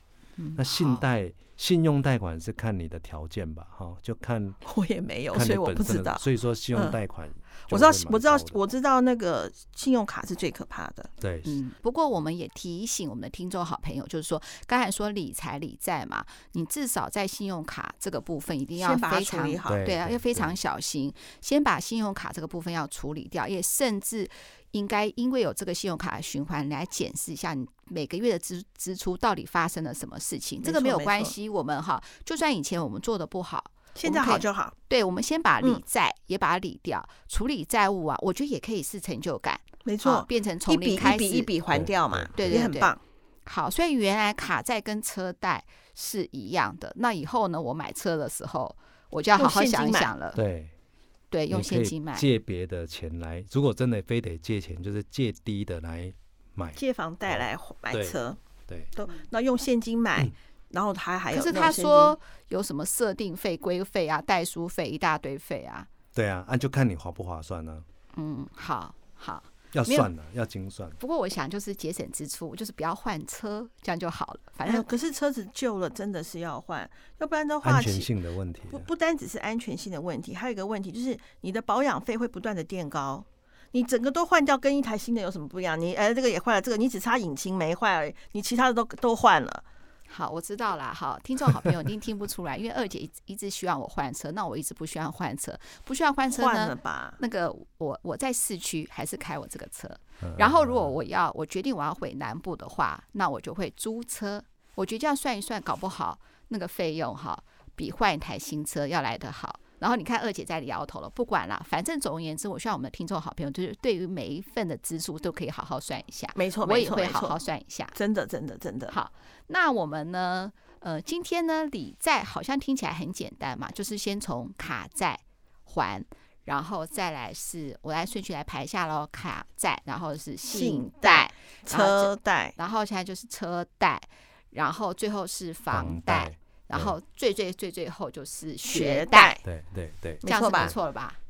那信好贷、信用贷款是看你的条件吧，哈、就看我也没有，看所你以我本不身知的道。所以说信用嗯贷款我就知道会蛮，我知道高，的我知道那个信用卡是最可怕的。对，嗯，不过我们也提醒我们的听众好朋友，就是说，刚才说理财理债嘛，你至少在信用卡这个部分一定要先把它非处常理好。对对啊，要非常小心，先把信用卡这个部分要处理掉，也甚至应该因为有这个信用卡的循环来检视一下你每个月的支支出到底发生了什么事情。这个没没错有没关错系，我们哈，就算以前我们做的不好，现在我们可以好就好，对，我们先把理嗯债也把它理掉，处理债务啊，我觉得也可以是成就感，没啊错，，变成一从笔零一开始笔一笔还掉嘛，对对也很对棒。好，所以原来卡债跟车贷是一样的。那以后呢，我买车的时候，我就要好好用现想金一买想了。对，对，用你可现以金买。借别的钱来。如果真的非得借钱，就是借低的来买。借房贷来买对车，对，都那用现金买，嗯然后他还有嗯可是那种他现金说有什么设定费、规费啊、代书费一大堆费啊。对啊，那、就看你划不划算呢、嗯，好好。要没有算了，要精算。不过我想就是节省支出，就是不要换车，这样就好了。反哎呦正可是车子旧了真的是要换，要不然的话安全其性的问题啊、不不单只是安全性的问题，还有一个问题就是你的保养费会不断的垫高。你整个都换掉，跟一台新的有什么不一样？你哎，这个也坏了，这个你只差引擎没坏而已，你其他的都都换了。好，我知道啦。好，听众好朋友一定听不出来，因为二姐一直一直希望我换车，那我一直不希望换车，不希望换车换呢了，吧，那个我我在市区还是开我这个车，嗯然后如果我要我决定我要回南部的话，那我就会租车。我觉得这样算一算，搞不好那个费用哈，比换一台新车要来得好。然后你看二姐在里摇头了，不管啦，反正总而言之，我希望我们的听众好朋友就是对于每一份的支出都可以好好算一下，没错，我没也错，会没好好错，算一下。真的，真的，真的，好，那我们呢？呃，今天呢，理债好像听起来很简单嘛，就是先从卡债还，然后再来是我来顺序来排一下喽，卡债，然后是信信贷，然后车贷然后现在就是车贷，然后最后是房房贷，贷，然对后最最最最后就是学学贷，，对对对，这没样错是没吧？错了吧？